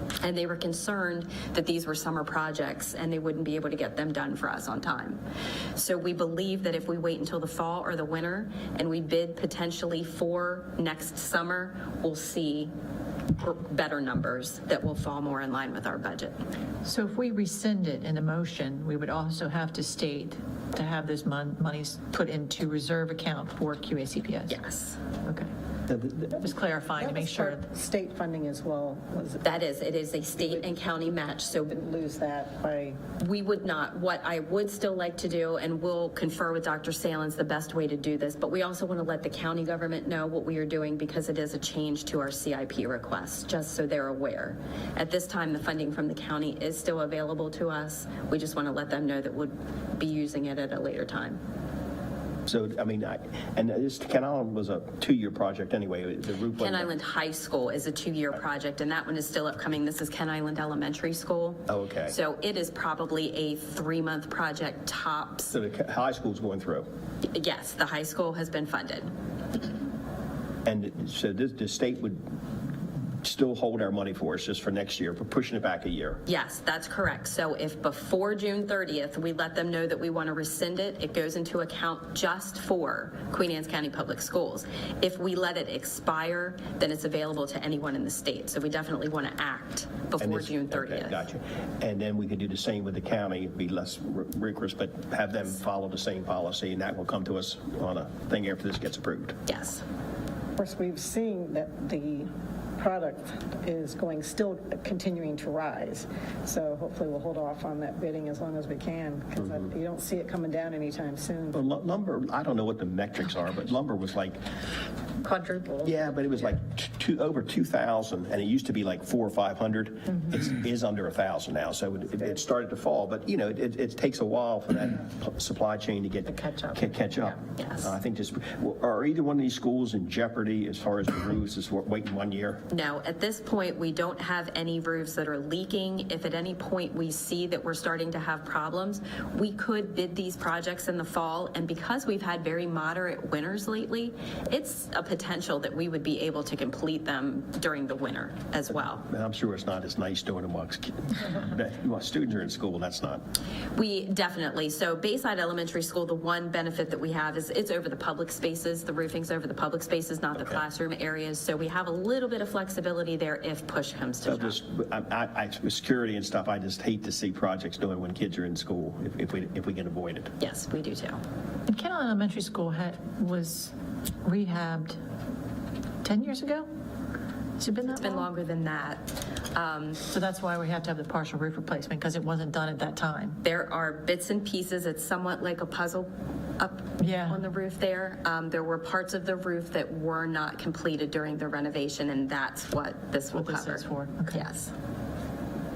And they were concerned that these were summer projects and they wouldn't be able to get them done for us on time. So we believe that if we wait until the fall or the winter and we bid potentially for next summer, we'll see better numbers that will fall more in line with our budget. So if we rescind it in a motion, we would also have to state to have those mon- monies put into reserve account for QACPS? Yes. Okay. Just clarifying to That make was sure. part- State funding as well, was it, That is, it is a state and county match, so lose that by, we would not, what I would still like to do, and we'll confer with Dr. Salins the best way to do this, but we also want to let the county government know what we are doing because it is a change to our CIP request, just so they're aware. At this time, the funding from the county is still available to us. We just want to let them know that we'll be using it at a later time. So, I mean, I, and this, Ken Island was a two-year project anyway, the roof. Ken Island High School is a two-year project, and that one is still upcoming. This is Ken Island Elementary School. Oh, okay. So it is probably a three-month project tops. So the high school's going through. Yes, the high school has been funded. And so this, the state would still hold our money for us just for next year, but pushing it back a year. Yes, that's correct. So if before June 30th, we let them know that we want to rescind it, it goes into account just for Queen Anne's County Public Schools. If we let it expire, then it's available to anyone in the state. So we definitely want to act And before this- June okay, 30th. Gotcha. And then we could do the same with the county, be less r- rigorous, but have them follow the same policy, and that will come to us on a thing after this gets approved. Yes. of course, we've seen that the product is going, still continuing to rise. So hopefully we'll hold off on that bidding as long as we can, because you don't see it coming down anytime soon. But lu- Lumber, I don't know what the metrics are, but lumber was like, Quadruple. yeah, but it was like t- two, over 2,000, and it used to be like four or 500. It is under 1,000 now, so it- it it started to fall, but, you know, it, it takes a while for that p- supply chain to get. catch up. ca- Catch up. Yeah. Yes. Uh, I think this, are either one of these schools in jeopardy as far as the roofs, is wa- waiting one year? No, at this point, we don't have any roofs that are leaking. If at any point we see that we're starting to have problems, we could bid these projects in the fall. And because we've had very moderate winters lately, it's a potential that we would be able to complete them during the winter as well. And I'm sure it's not as nice doing it amongst, kid- that- well, students are in school, that's not. We definitely, so Bayside Elementary School, the one benefit that we have is it's over the public spaces. The roofing's over the public spaces, not the classroom areas. So we have a little bit of flexibility there if push comes to So shove. just, I, I, I- with security and stuff, I just hate to see projects doing when kids are in school, if, if we, if we can avoid it. Yes, we do too. And Kent Island Elementary School had, was rehabbed 10 years ago? Has it been that long? It's been longer than that. Um, So that's why we have to have the partial roof replacement, because it wasn't done at that time. There are bits and pieces, it's somewhat like a puzzle up Yeah. on the roof there. Um, There were parts of the roof that were not completed during the renovation, and that's what this will What this cover. is for, okay. Yes.